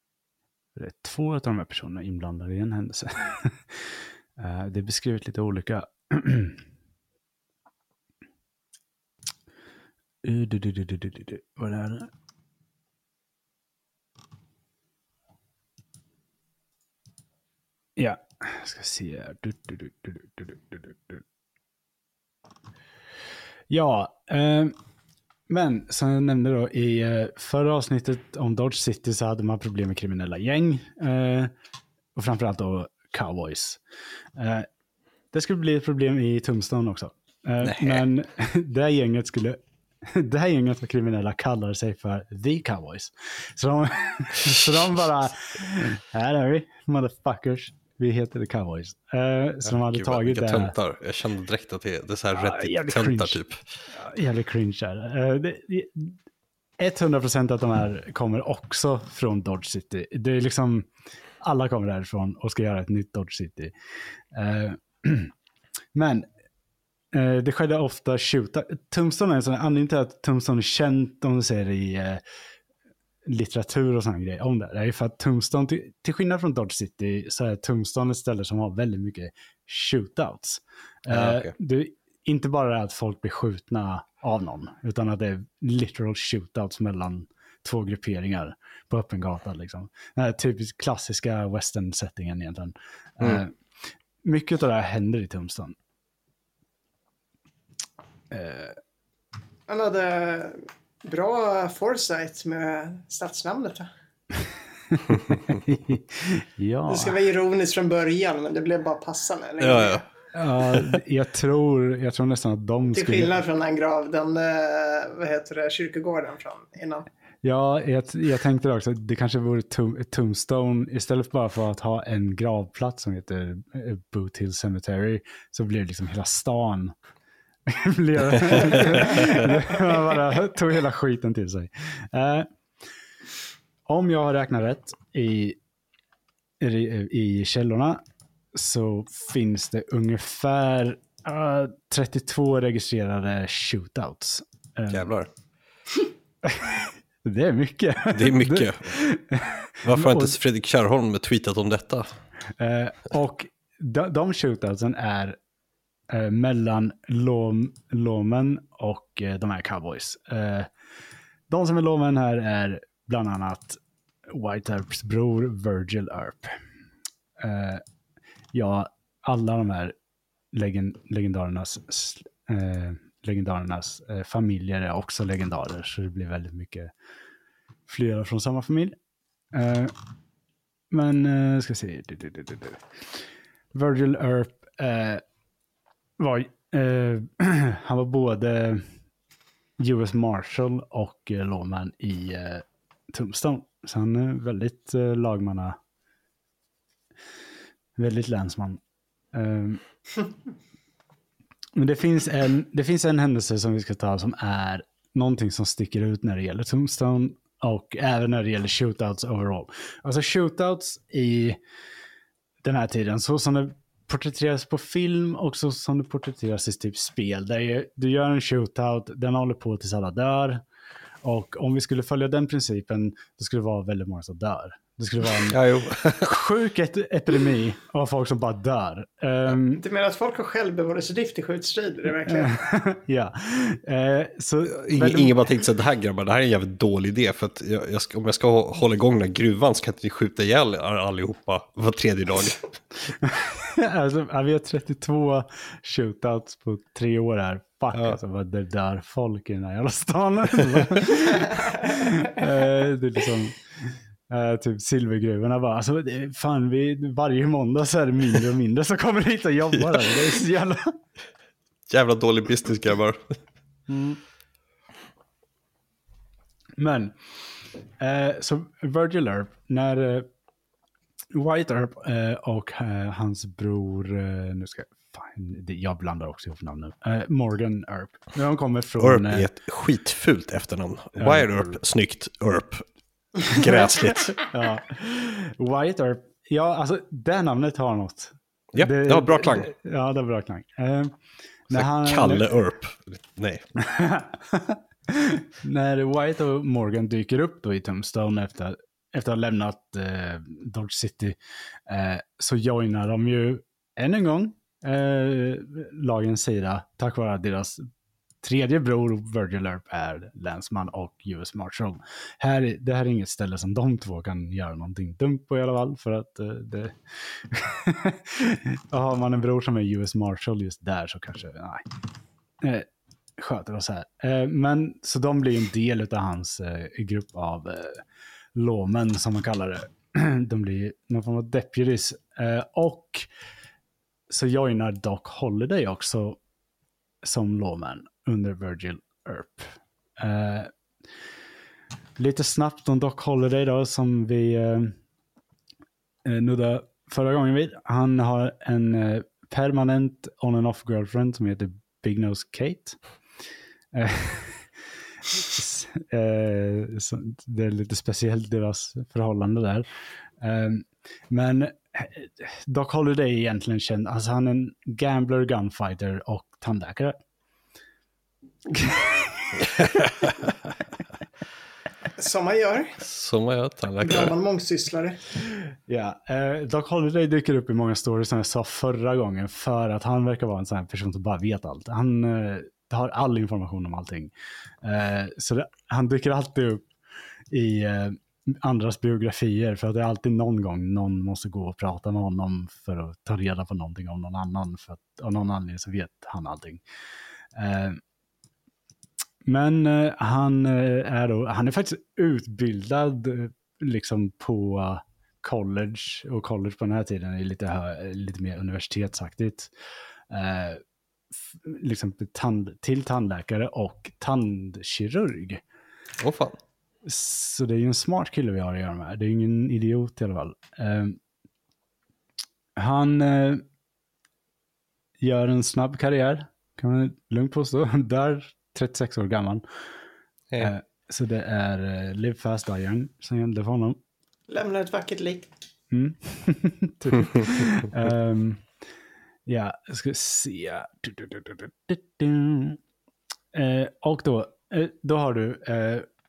Det är två av de här personerna inblandade i en händelse. Det är beskrivet lite olika. Uh, du, du, du, du, du, du, du. Vad är det? Ja, jag ska se här. Du, du, du, du, du, du, du, du, du. Ja, eh, men som jag nämnde då i eh, förra avsnittet om Dodge City så hade man problem med kriminella gäng. Eh, och framförallt då cowboys. Eh, det skulle bli ett problem i Tombstone också. Eh, men det här gänget skulle det här gänget med kriminella kallade sig för The Cowboys. Så de, så de bara, här är vi, motherfuckers. Vi heter The Cowboys. Eh, så de hade Gud, tagit det. töntar. Jag kände direkt att det, det är så här Ja, Reddit-töntar typ. jävligt cringe här. Eh, det- det- 100% att de här kommer också från Dodge City. Det är liksom, alla kommer därifrån och ska göra ett nytt Dodge City. Eh, Men eh, det skedde ofta skjuta. Tombstone är en sån anledning till att Tombstone är känt, om du säger i eh, litteratur och sådana grejer om det. Det är ju för att Tombstone, till, till skillnad från Dodge City, så är Tombstone ett ställe som har väldigt mycket shootouts. Ja, Eh, det är inte bara att folk blir skjutna av någon, utan att det är literal shootouts mellan två grupperingar på öppen gata. Liksom. Den här typiskt klassiska western-settingen egentligen. Mm. Eh, mycket av det här händer i Tombstone. Han hade bra foresight med stadsnamnet. ja. Det ska vara ironiskt från början, men det blev bara passande. eller? Ja, ja. ja, jag, tror, jag tror nästan att de Till skulle... skillnad från den grav, den, eh, vad heter det, kyrkogården från innan. Ja, jag, jag tänkte också att det kanske vore tom, Tombstone, istället för bara för att ha en gravplats som heter eh, Boot Hill Cemetery, så blir det liksom hela stan. Blev- bara tog hela skiten till sig. Eh, om jag har räknat rätt i, i, i källorna så finns det ungefär eh, 32 registrerade shootouts. Eh, Jävlar. det är mycket. Det är mycket. Varför har inte Fredrik Kärrholm tweetat om detta? Eh, och de, de shootoutsen är eh, mellan lom, lomen och eh, de här cowboys. Eh, de som är lomen här är bland annat White Earps bror Virgil Earp. Eh, ja, alla de här legend, legendarernas, eh, legendarernas eh, familjer är också legendarer, så det blir väldigt mycket flera från samma familj. Men, ska ska se. Virgil Earp var, eh, han var både US Marshal och eh, lawman i eh, Tombstone. Så han är väldigt eh, lagmanna väldigt länsman. Eh, men det finns, en, det finns en händelse som vi ska ta som är någonting som sticker ut när det gäller Tombstone och även när det gäller shootouts overall. Alltså shootouts i den här tiden, så som det porträtteras på film och så som det porträtteras i typ spel. Där är- du gör en shootout, den håller på tills alla dör. Och om vi skulle följa den principen, då skulle det vara väldigt många som dör. Det skulle vara en Ja, jo. sjuk et- epidemi av folk som bara dör. Ehm, Du menar att folk har självbevarelsedrift i skjutstrider? Det verkligen... ja. Eh, så Ingen, väldigt- ingen bara tänkte så att det här grabbar, det här är en jävligt dålig idé. För att jag, jag ska, om jag ska hålla igång den här gruvan så kan inte vi skjuta ihjäl allihopa var tredje dag. alltså, vi har 32 shootouts på tre år här. Fuck Ja. alltså, vad det dör folk i den här jävla stan. eh, det är liksom... eh, typ silvergruvorna bara, alltså, fan, vi, varje måndag så är det mindre och mindre som kommer hit och jobbar. där. Det är så jävla... Jävla dålig business grabbar. Men, eh, så Virgil Earp, när eh, White Earp eh, och eh, hans bror, nu ska jag, fan, det, jag blandar också ihop namnen, eh, Morgan Earp. När de kommer från... Earp är ett skitfult efternamn. Wire Earp, snyggt. Earp, gräsligt. ja, White Earp, ja alltså det namnet har något. Ja, det har bra klang. Ja, det har bra klang. Eh, när han- Kalle Earp. Nej. när White och Morgan dyker upp då i Tombstone efter, efter att ha lämnat eh, Dodge City eh, så joinar de ju än en gång eh, lagens sida tack vare deras tredje bror Virgil Earp är länsman och US Marshal. Här, det här är inget ställe som de två kan göra någonting dumt på i alla fall för att eh, det... har man en bror som är US Marshal just där så kanske, nej. Eh, sköter oss här. Eh, men så de blir en del av hans eh, grupp av eh, lawmen som man kallar det. de blir någon form av deputies. Eh, och så joinar Doc Holiday också som lawman under Virgil Earp. Eh, lite snabbt om Doc Holiday då som vi eh, eh, nuddade förra gången vid. Han har en eh, permanent on and off girlfriend som heter Big Nose Kate. Eh, eh det är lite speciellt deras förhållande där. Eh, men Doc Holliday är egentligen känd, alltså han är en gambler, gunfighter och tandläkare. Som man gör. Som jag tandläkare. Gammal mångsysslare. Ja, eh, Doc Holliday dyker upp i många stories som jag sa förra gången för att han verkar vara en sån här person som bara vet allt. Han eh, har all information om allting. Eh, så det, han dyker alltid upp i eh, andras biografier för att det är alltid någon gång någon måste gå och prata med honom för att ta reda på någonting om någon annan. För att av någon anledning så vet han allting. Men eh, han, eh, är då, han är faktiskt utbildad eh, liksom på college och college på den här tiden är lite, hö- lite mer universitetsaktigt. Eh, liksom tand, till tandläkare och tandkirurg. Åh fan. Så det är ju en smart kille vi har att göra med. Det är ju ingen idiot i alla fall. Eh, han eh, gör en snabb karriär, kan man lugnt påstå. Där 36 år gammal. Eh, så det är eh, Live Fast Die Young som gällde för honom. Lämnar ett vackert lik. Mm. typ. Ehm, ja, jag ska se. Du, du, du, du, du, du, du. Eh, och då, eh, då har du eh,